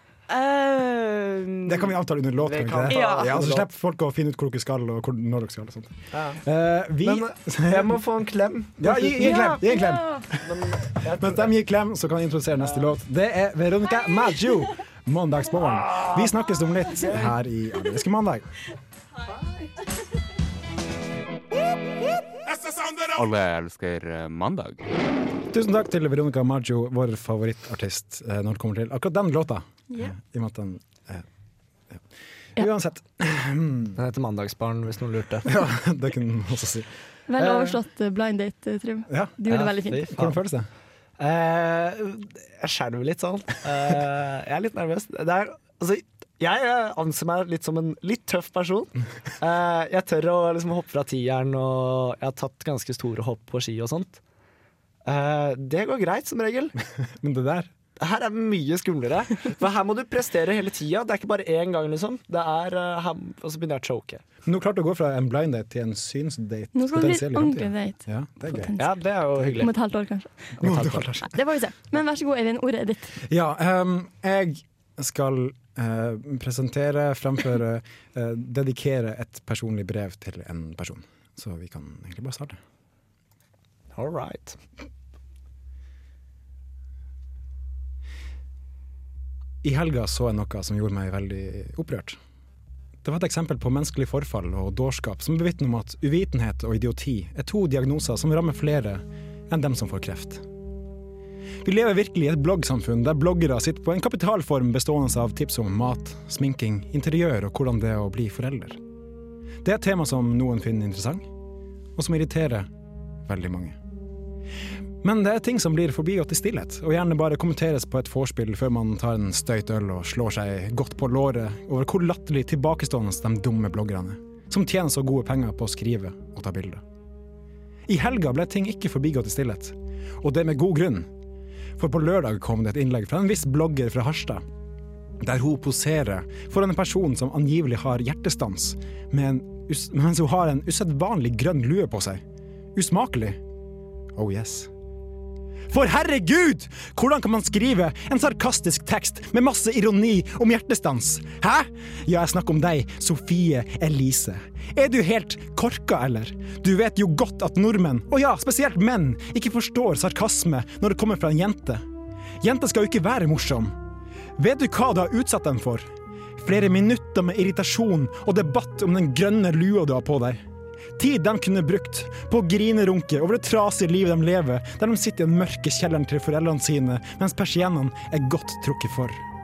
Eh, Det kan vi avtale under låt. Vi Kan vi ikke kan det? ta- Ja, så slipper folk å finne ut hvor dere skal, og hvor, når dere skal. Og sånt. Ja. Eh, vi Men eh, jeg må få en klem. Ja, gi, gi en klem! Gi en klem. Jeg Mens de gir klem, så kan jeg introdusere neste låt. Det er Veronica Maggio. Mandagsmorgen. Vi snakkes om litt her i Allerske mandag. Alle elsker eh, mandag. Tusen takk til Veronica Maggio, vår favorittartist eh, når det kommer til akkurat den låta. Ja. I og med at den eh, ja. Uansett. Den heter Mandagsbarn, hvis noen lurte. Ja, det kunne man også si. Vel overslått eh, blind date, Trym. Ja. Du gjorde det veldig Ja, fint. fy faen. Hvordan føles det? Eh, jeg skjelver litt sånn. Eh, jeg er litt nervøs. Det er, altså, jeg eh, anser meg litt som en litt tøff person. Eh, jeg tør å liksom, hoppe fra tieren, og jeg har tatt ganske store hopp på ski og sånt. Eh, det går greit, som regel. Men det der Her er mye skumlere. For her må du prestere hele tida. Det er ikke bare én gang, liksom. Det er, eh, her, og så begynner jeg å choke. Men Nå klarte du å gå fra en blind date til en synsdate. Nå skal det bli potensielt i en ordentlig fremtiden. date. Ja, det er gøy. Potensielt. Ja, det er jo hyggelig. Om et halvt år, kanskje. Nå, det holder seg. Det får vi se. Men vær så god, Eivind. Ordet er ditt. Ja, ehm, jeg skal eh, presentere, fremføre, eh, dedikere et personlig brev til en person. Så vi kan egentlig bare starte. All right. I helga så jeg noe som gjorde meg veldig opprørt. Det var et eksempel på menneskelig forfall og dårskap som bevitner om at uvitenhet og idioti er to diagnoser som rammer flere enn dem som får kreft. Vi lever virkelig i et bloggsamfunn der bloggere sitter på en kapitalform bestående av tips om mat, sminking, interiør og hvordan det er å bli forelder. Det er et tema som noen finner interessant, og som irriterer veldig mange. Men det er ting som blir forbigått i stillhet, og gjerne bare kommenteres på et vorspiel før man tar en støyt øl og slår seg godt på låret over hvor latterlig tilbakestående de dumme bloggerne, som tjener så gode penger på å skrive og ta bilder. I helga ble ting ikke forbigått i stillhet, og det med god grunn. For på lørdag kom det et innlegg fra en viss blogger fra Harstad, der hun poserer foran en person som angivelig har hjertestans, med en us mens hun har en usedvanlig grønn lue på seg. Usmakelig. Oh yes. For herregud! Hvordan kan man skrive en sarkastisk tekst med masse ironi om hjertestans? Hæ? Ja, jeg snakker om deg, Sofie Elise. Er du helt korka, eller? Du vet jo godt at nordmenn, og ja, spesielt menn, ikke forstår sarkasme når det kommer fra en jente. Jenter skal jo ikke være morsom. Vet du hva du har utsatt dem for? Flere minutter med irritasjon og debatt om den grønne lua du har på deg. Tid de kunne brukt på å grinerunke over det trasige livet de lever, der de sitter i den mørke kjelleren til foreldrene sine, mens persiennene er godt trukket for.